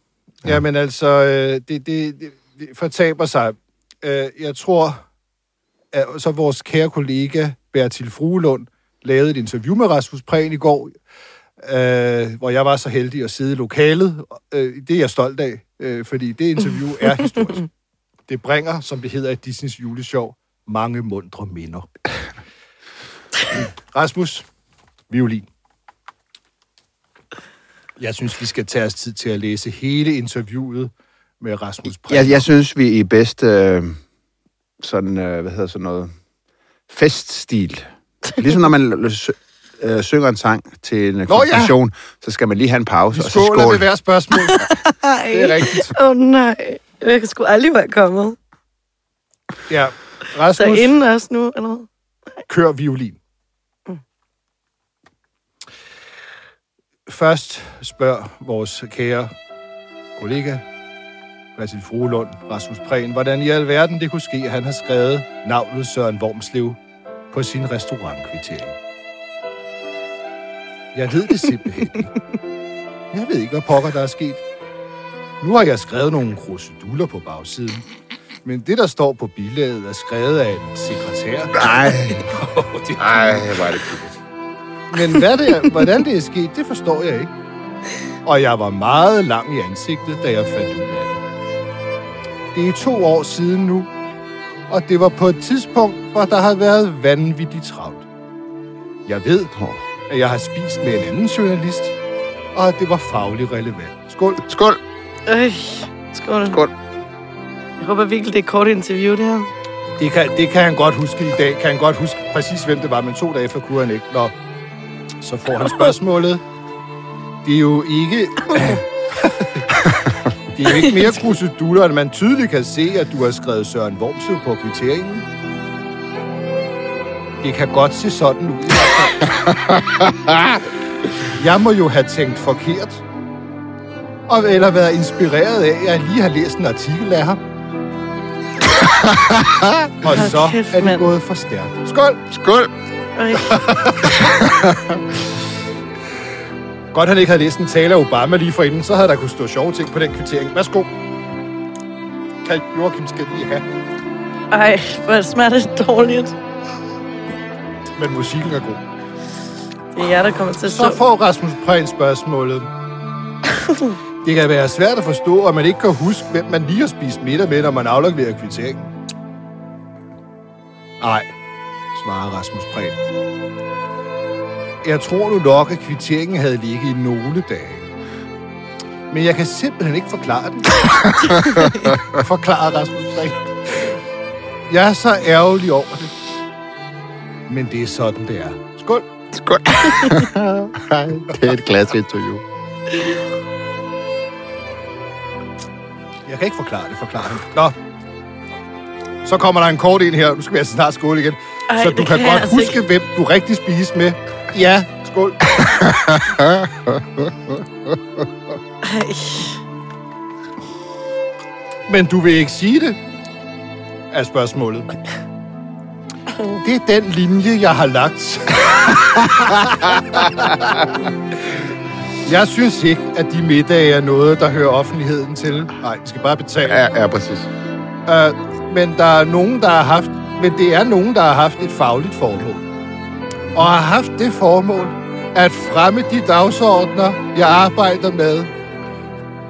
ja. men altså, øh, det, det, det, det fortaber sig. Øh, jeg tror, at så vores kære kollega Bertil Fruelund lavede et interview med Rasmus Prehn i går, øh, hvor jeg var så heldig at sidde i lokalet. Øh, det er jeg stolt af, øh, fordi det interview er historisk. Det bringer, som det hedder i Disneys juleshow, mange mundre minder. Rasmus, violin. Jeg synes, vi skal tage os tid til at læse hele interviewet med Rasmus Prehn. Jeg, jeg synes, vi i bedste øh, sådan, øh, hvad hedder sådan noget, feststil. Ligesom når man l- sø- øh, synger en sang til en øh, Nå, ja. konfirmation, så skal man lige have en pause, Vi og så skål. skåler ved hver spørgsmål. det er rigtigt. Åh oh, nej, jeg kan sgu aldrig være kommet. Ja. Så Rasmus, inden os nu, eller hvad? kør violin. Først spørger vores kære kollega, Bertil Fruelund, Rasmus Prehn, hvordan i alverden det kunne ske, at han har skrevet navnet Søren Vormslev på sin restaurantkvittering. Jeg ved det simpelthen ikke. Jeg ved ikke, hvad pokker der er sket. Nu har jeg skrevet nogle kruseduller på bagsiden. Men det, der står på billedet, er skrevet af en sekretær. Nej, det nej, hvor er det pinligt. men hvad det er, hvordan det er sket, det forstår jeg ikke. Og jeg var meget lang i ansigtet, da jeg fandt ud af det. Det er to år siden nu, og det var på et tidspunkt, hvor der havde været vanvittigt travlt. Jeg ved, at jeg har spist med en anden journalist, og at det var fagligt relevant. Skål. Skål. Øj, skål. Skål. Jeg håber virkelig, det er et kort interview, det her. Det kan, det kan han godt huske i dag. Kan han godt huske præcis, hvem det var, men to dage efter kunne han ikke. Nå, så får han spørgsmålet. Det er jo ikke... det er jo ikke mere kruseduller, end man tydeligt kan se, at du har skrevet Søren Wormsø på kvitteringen. Det kan godt se sådan ud. i hvert fald. Jeg må jo have tænkt forkert. Og eller været inspireret af, at jeg lige har læst en artikel af ham. Og Hold så kæft, er det mand. gået for stærkt. Skål! Skål. Øj, Godt, han ikke havde læst en tale af Obama lige forinden, så havde der kunne stå sjove ting på den kvittering. Værsgo. Kan Joachim skal lige have. ej, hvor smager det dårligt. Men musikken er god. Det er jer, der kommer til at Så stå. får Rasmus Prehn spørgsmålet. Det kan være svært at forstå, at man ikke kan huske, hvem man lige har spist middag med, når man afleverer kvitteringen. Nej, svarer Rasmus Prehn. Jeg tror nu nok, at kvitteringen havde ligget i nogle dage. Men jeg kan simpelthen ikke forklare det. forklarer Rasmus Prehn. Jeg er så ærgerlig over det. Men det er sådan, det er. Skål! Skål. Ej, det er et klasse interview. Jeg kan ikke forklare det, forklare han. Nå. Så kommer der en kort en her. Nu skal vi altså snart skåle igen. Ej, Ej, så det du kan kan jeg godt altså huske, ikke. hvem du rigtig spiser med. Ja, skål. Ej, Men du vil ikke sige det, er spørgsmålet. Det er den linje, jeg har lagt. jeg synes ikke, at de middage er noget, der hører offentligheden til. Nej, vi skal bare betale. Ja, ja, præcis. Øh, men der er nogen, der har haft, men det er nogen, der har haft et fagligt formål. Og har haft det formål at fremme de dagsordner, jeg arbejder med.